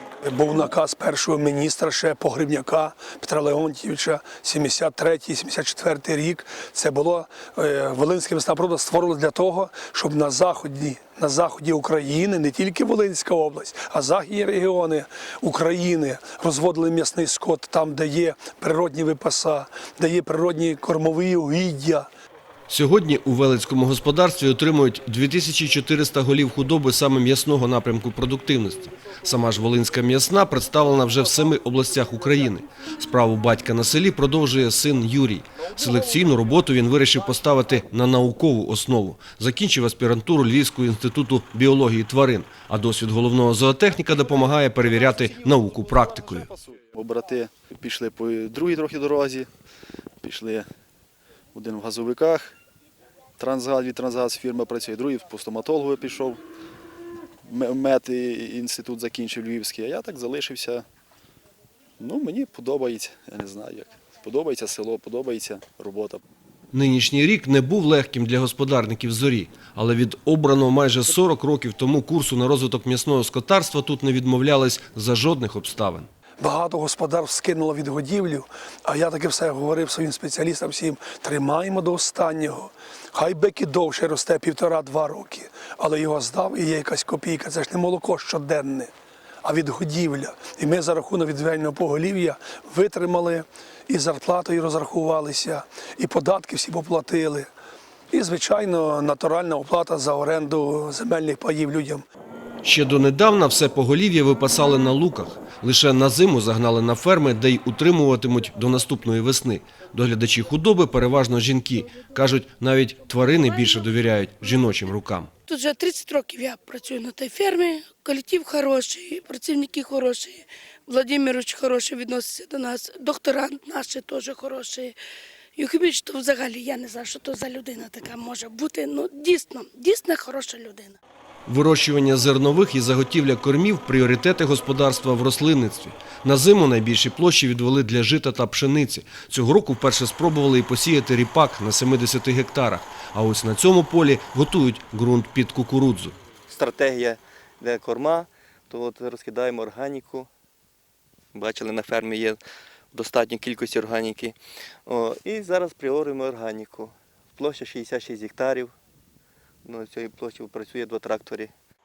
Був наказ першого міністра ще Погребняка Петра Леонтьєвича, 73-74 рік. Це було е, Волинське місна природа створено для того, щоб на заході, на заході України, не тільки Волинська область, а західні регіони України розводили м'ясний скот там, де є природні випаса, де є природні кормові угіддя. Сьогодні у Велицькому господарстві отримують 2400 голів худоби саме м'ясного напрямку продуктивності. Сама ж Волинська м'ясна представлена вже в семи областях України. Справу батька на селі продовжує син Юрій. Селекційну роботу він вирішив поставити на наукову основу. Закінчив аспірантуру Львівського інституту біології тварин, а досвід головного зоотехніка допомагає перевіряти науку практикою. Брати пішли по другій трохи дорозі, пішли один в газовиках, трансгаз від трансгаз фірма працює, другий по стоматологу пішов. Мед інститут закінчив Львівський, а я так залишився. Ну, мені подобається, я не знаю як. Подобається село, подобається робота. Нинішній рік не був легким для господарників зорі, але від обраного майже 40 років тому курсу на розвиток м'ясного скотарства тут не відмовлялись за жодних обставин. Багато господарств скинуло від годівлю, а я таки все говорив своїм спеціалістам всім, тримаємо до останнього. Хай бик і довше росте півтора-два роки, але його здав і є якась копійка. Це ж не молоко щоденне, а відгодівля. І ми за рахунок відвельного поголів'я витримали і зарплатою розрахувалися, і податки всі поплатили. І, звичайно, натуральна оплата за оренду земельних паїв людям. Ще донедавна все поголів'я випасали на луках. Лише на зиму загнали на ферми, де й утримуватимуть до наступної весни. Доглядачі худоби переважно жінки. Кажуть, навіть тварини більше довіряють жіночим рукам. Тут вже 30 років я працюю на тій фермі. Колектив хороший, працівники хороші. Владимирович хороший відноситься до нас. Докторант наші теж хороші. Юхиміч, то взагалі я не знаю, що то за людина така може бути. Ну, дійсно, дійсно хороша людина. Вирощування зернових і заготівля кормів – пріоритети господарства в рослинництві. На зиму найбільші площі відвели для жита та пшениці. Цього року вперше спробували і посіяти ріпак на 70 гектарах. А ось на цьому полі готують ґрунт під кукурудзу. стратегія для корма, то от розкидаємо органіку. Бачили, на фермі є достатня кількість органіки. О, і зараз приорюємо органіку. Площа 66 гектарів. На цій площі працює два трактори.